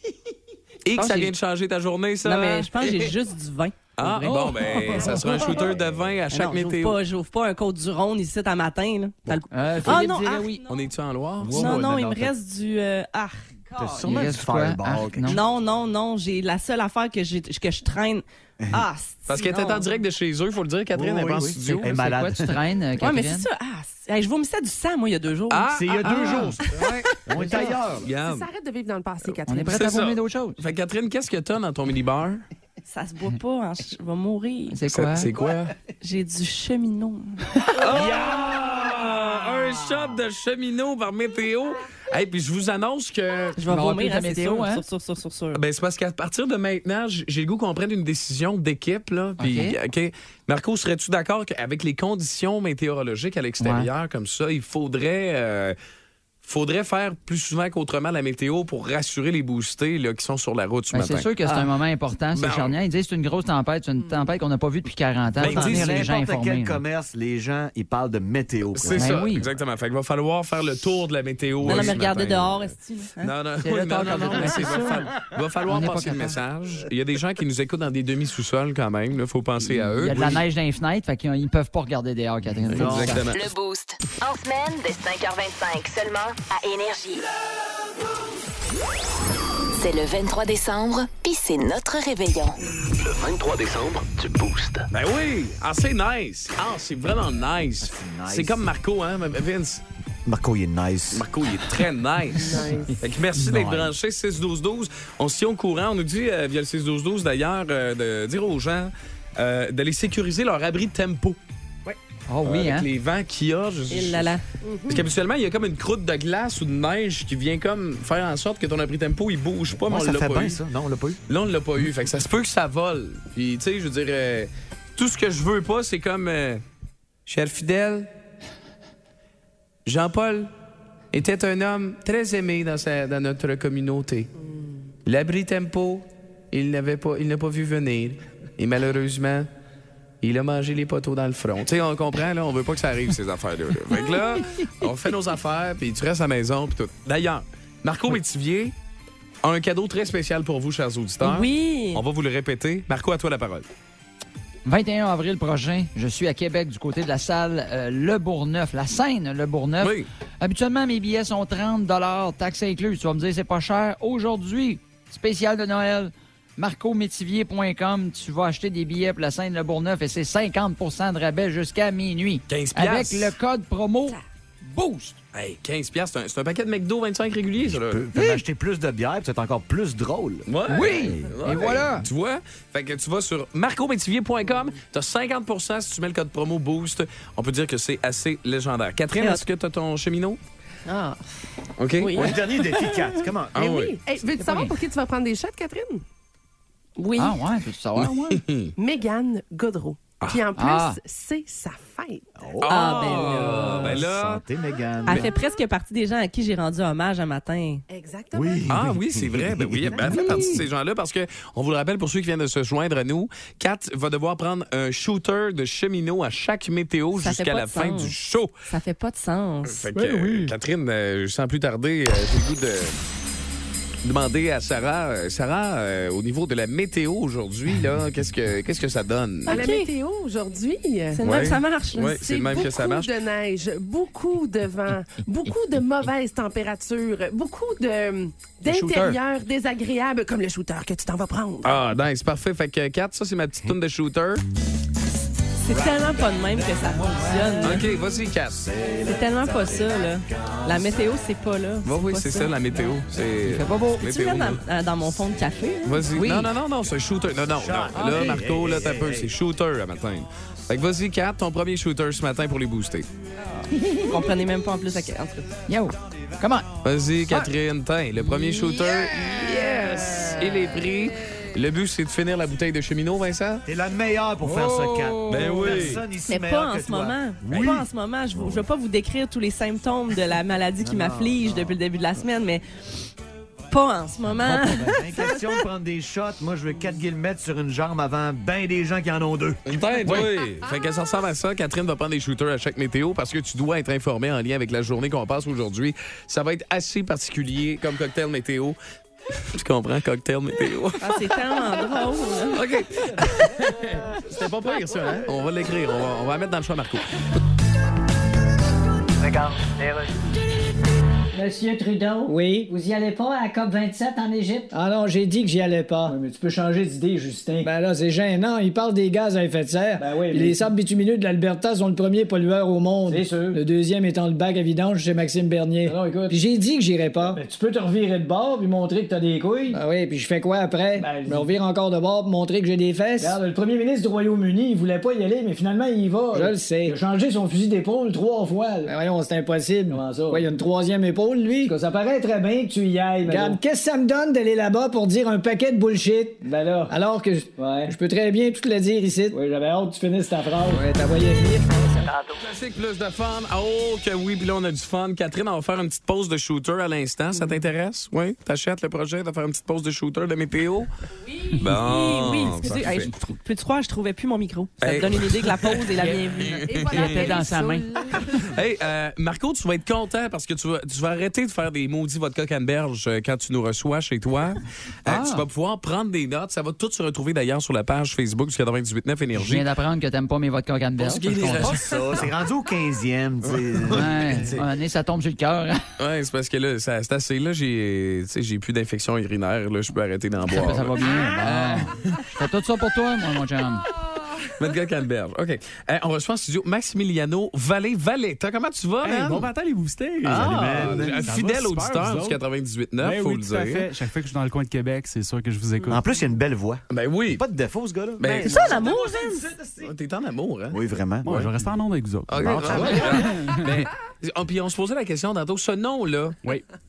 Et que pense ça que vient j'ai- de changer ta journée, ça? Non, hein? mais je pense que j'ai juste du vin. Ah, Pour vrai. bon, ben, ça sera un shooter de vin à chaque non, météo. J'ouvre pas, j'ouvre pas un côte du Rhône ici à matin. Là. T'as le- Euh, Ah Philippe non, dirait ah, oui. On est-tu en Loire? non, Oh, non, Ouais, ouais, il non, me t'as- reste du. euh, ah, Il sûrement reste du quoi? Ah. fireball, Arc, quelque non. non, non, non, j'ai la seule affaire que, j'ai- que je traîne. Ah, c'est- Parce qu'elle était non. en direct de chez eux, il faut le dire, Catherine, Oui, elle est oui, en oui. studio. Elle est C'est quoi, malade. tu traînes, euh, Ouais, Catherine? mais c'est ça. Ah, c'est- hey, je vomissais du sang, moi, il y a deux jours. Ah, C'est il y a ah, deux ah. jours. ça. On est ailleurs. là. ah. Regarde. Ça arrête de vivre dans le passé, On est Catherine. prêt C'est à ça. former d'autres choses. Fait Catherine, qu'est-ce que t'as dans ton minibar? Ça se boit pas, hein, je vais mourir. C'est quoi? Ben, quoi? J'ai du cheminot. Ah! un shop de cheminot par météo. Et puis je vous annonce que... Je On vais aura plus vomir, la hein, c'est météo, sûr, hein? sûr, sûr, sûr, sûr, sûr. Ben, c'est parce qu'à partir de maintenant, j- j'ai le goût qu'on prenne une décision d'équipe. Là, puis, OK. Marco, serais-tu d'accord qu'avec les conditions météorologiques à l'extérieur, comme ça, il faudrait, euh, faudrait faire plus souvent qu'autrement la météo pour rassurer les boostés là, qui sont sur la route ce Ben, matin? c'est sûr que c'est un moment important, c'est Ben, charnière. Ils disent que c'est une grosse tempête, c'est une tempête qu'on n'a pas vue depuis 40 ans. Ben, Faut ils en disent tenir les gens N'importe informés. quel là. commerce, les gens, ils parlent de météo. Ben C'est ça, oui. exactement. Fait qu'il va falloir faire le tour de la météo. non, euh, non, ce mais regardez matin. dehors, est-ce que. hein? Non, non, C'est le oui, non, temps non, qu'on non, veut mais faire. c'est- va, fa- va falloir On n'est pas passer le capable. message. Il y a des gens qui nous écoutent dans des demi-sous-sols quand même. Il faut penser à eux. Il y a de la neige dans les fenêtres, fait qu'ils ils peuvent pas regarder dehors, Catherine. Non. Exactement. Le Boost. En semaine, dès 5h25 seulement à Énergie. C'est le 23 décembre, puis c'est notre réveillon. Le 23 décembre, tu boostes. Ben oui! Ah, c'est nice! Ah, c'est vraiment nice. nice! C'est comme Marco, hein, Vince? Marco, il est nice. Marco, il est très nice. Fait que merci d'être branché, 6-12-12. On s'y est au courant. On nous dit, euh, via le 6-12-12 d'ailleurs, euh, de dire aux gens euh, d'aller sécuriser leur abri de tempo. Oh Euh, oui, avec hein? les vents qu'il y a. je- je- Il là là. Parce qu'habituellement, il y a comme une croûte de glace ou de neige qui vient comme faire en sorte que ton abri tempo, il bouge pas, mais Ouais, on ça l'a fait pas bien, eu. ça. Non, on l'a pas eu. Là, on l'a pas eu. Fait que ça se peut que ça vole. Puis, tu sais, je veux dire, euh, tout ce que je veux pas, c'est comme. euh, Cher fidèle, Jean-Paul était un homme très aimé dans, sa- dans notre communauté. L'abri tempo, il n'avait pas, il n'a pas vu venir. Et malheureusement, il a mangé les poteaux dans le front. Tu sais, on comprend, là, on veut pas que ça arrive, ces affaires-là. là. Fait que là, on fait nos affaires, puis tu restes à la maison, puis tout. D'ailleurs, Marco Métivier a un cadeau très spécial pour vous, chers auditeurs. Oui. On va vous le répéter. Marco, à toi la parole. 21 avril prochain, je suis à Québec du côté de la salle euh, Le Bourgneuf, la scène Le Bourgneuf. Oui. Habituellement, mes billets sont 30 taxes incluses. Tu vas me dire, c'est pas cher. Aujourd'hui, spécial de Noël, marcométivier.com, tu vas acheter des billets pour la scène Le Bourgneuf et c'est 50 de rabais jusqu'à minuit. 15 Avec piastres. le code promo BOOST. Hey, 15 piastres, c'est un- c'est un, paquet de McDo 25 réguliers, ça, là. Tu peux m'acheter plus de bière, puis c'est encore plus drôle. Ouais. Oui. Et voilà. Tu vois? Fait que tu vas sur marcobétivier.com, t'as 50 si tu mets le code promo BOOST. On peut dire que c'est assez légendaire. Catherine, Très est-ce que t'as ton cheminot? Ah, OK. oui. Ouais, le dernier défi 4. Comment? Ah Mais oui. oui. Hey, Veux-tu savoir pour qui tu vas prendre des shots, Catherine? Oui. Ah ouais, peux-tu savoir? Mégane Godreau. Puis en plus, Ah. c'est sa fête. Ah, ben là. ben là. Santé, Megan. Elle fait presque partie des gens à qui j'ai rendu hommage un matin. Exactement. Oui. Ah oui, c'est vrai. Ben oui, ben, elle fait partie de ces gens-là parce que on vous le rappelle pour ceux qui viennent de se joindre à nous, Kat va devoir prendre un shooter de cheminot à chaque météo Ça fait jusqu'à pas la de fin sens. du show. Ça fait pas de sens. Fait que, euh, Catherine, euh, sans plus tarder, euh, j'ai le goût de demander à Sarah. euh, Sarah, euh, au niveau de la météo aujourd'hui, là, qu'est-ce que qu'est-ce que ça donne? La Ok. météo aujourd'hui. C'est le Ouais. même, ça marche. là. Ouais, c'est le même que ça marche. Beaucoup de neige, beaucoup de vent, beaucoup de mauvaises températures, beaucoup de d'intérieur désagréable, comme le shooter que tu t'en vas prendre. Ah, nice, parfait. Fait que, Kat, ça, c'est ma petite toune de shooter. C'est tellement pas de même que ça fonctionne. là. OK, vas-y, Kat. C'est tellement pas ça, là. La météo, c'est pas là. Oui, oui, pas c'est ça, la météo. C'est fait pas beau. Tu me Météo, mets là. dans, euh, dans mon fond de café, là? Vas-y. Oui. Non, non, non, non, c'est shooter. Non, non, non. Là, Marco, là, t'as peu. C'est shooter, à matin. Fait que vas-y, Kat, ton premier shooter ce matin pour les booster. Vous comprenez même pas en plus à quel. en tout cas. Yo. Comment? Vas-y, Catherine, tiens, le premier shooter. Yes! Il est pris. Le but, c'est de finir la bouteille de cheminot, Vincent? T'es la meilleure pour faire ça, Kat. Ben oui. Personne ici Mais meilleur pas en que ce toi. moment. Oui. Pas en ce moment. Je ne vais pas vous décrire tous les symptômes de la maladie qui m'afflige depuis le début de la semaine, mais pas en ce moment. Ben, question de prendre des shots. Moi, je veux 4 guillemets sur une jambe avant ben des gens qui en ont deux. Une tête, oui. Fait que ça ressemble à ça. Catherine va prendre des shooters à chaque météo parce que tu dois être informé en lien avec la journée qu'on passe aujourd'hui. Ça va être assez particulier comme cocktail météo. Tu comprends, cocktail météo. Ah, c'est tellement drôle. OK. C'était pas pire, ça, hein? On va l'écrire. On va, on va la mettre dans le choix, Marco. Monsieur Trudeau, Oui. vous y allez pas à la COP27 en Égypte? Ah non, j'ai dit que j'y allais pas. mais tu peux changer d'idée, Justin. Ben là, c'est gênant. Il parle des gaz à effet de serre. Ben oui, Les sables bitumineux de l'Alberta sont le premier pollueur au monde. C'est sûr. Le deuxième étant le bac à vidange chez Maxime Bernier. non, écoute. Puis j'ai dit que j'irais pas. Ben tu peux te revirer de bord puis montrer que t'as des couilles. Ben oui, puis je fais quoi après? Ben, je me revire encore de bord pour montrer que j'ai des fesses. Regarde, le premier ministre du Royaume-Uni, il voulait pas y aller, mais finalement, il y va. Je le sais. Il a changé son fusil d'épaule trois fois. Ben voyons, c'est impossible. Comment ça? il y a une troisième épaule, lui. ça paraît très bien que tu y ailles, Regarde, qu'est-ce que ça me donne d'aller là-bas pour dire un paquet de bullshit? Ben là. Alors que je- je peux très bien tout le dire ici. Oui, j'avais hâte que tu finisses ta phrase. Ouais, t'as voyé venir. Classique plus de fun. Oh, que oui, puis là, on a du fun. Catherine, on va faire une petite pause de shooter à l'instant. Mm. Ça t'intéresse? Oui? T'achètes le projet de faire une petite pause de shooter de météo? Mm. Oui! Bon, oui, oui, excusez. parfait. Hey, je trou- Peux-tu croire, je trouvais plus mon micro. Ça Hey. te donne une idée que la pause est la bienvenue. Et voilà, était dans sa main. Hey, euh, Marco, tu vas être content parce que tu vas, tu vas arrêter de faire des maudits vodka canneberge euh, quand tu nous reçois chez toi. Euh, Ah. tu vas pouvoir prendre des notes. Ça va tout se retrouver d'ailleurs sur la page Facebook du 98.9 Je Énergie. viens d'apprendre que t'aimes pas mes vodka Pour canneberges. ce qui est Je des comprends. restes- Ça, c'est rendu au 15e, tu sais. Ouais, à un moment donné, ça tombe sur le cœur. hein. Ouais, c'est parce que là, ça- c'est assez. Là, j'ai tu sais, j'ai plus d'infection urinaire. Là, je peux arrêter d'en boire. Ça va bien. Ben, je fais tout ça pour toi, moi, mon chum. Vodka canneberge. OK. Euh, on reçoit en studio Maximiliano Vallée. Valletta, comment tu vas, man? bon matin, les boostés! Ah, Salut, man. un Ça fidèle va super, vous auditeur autres? du 98.9, Ben faut oui, le tout à dire. fait. Chaque fois que je suis dans le coin de Québec, c'est sûr que je vous écoute. En plus, il y a une belle voix. Ben oui. Pas de défaut, ce gars-là. Ben, C'est ça, l'amour, Vince? T'es en amour, hein? Oui, vraiment. Ouais, je vais rester en ondes avec vous autres. OK, bravo. Ah ah Ben, on- puis on se posait la question tantôt, ce nom-là, Oui.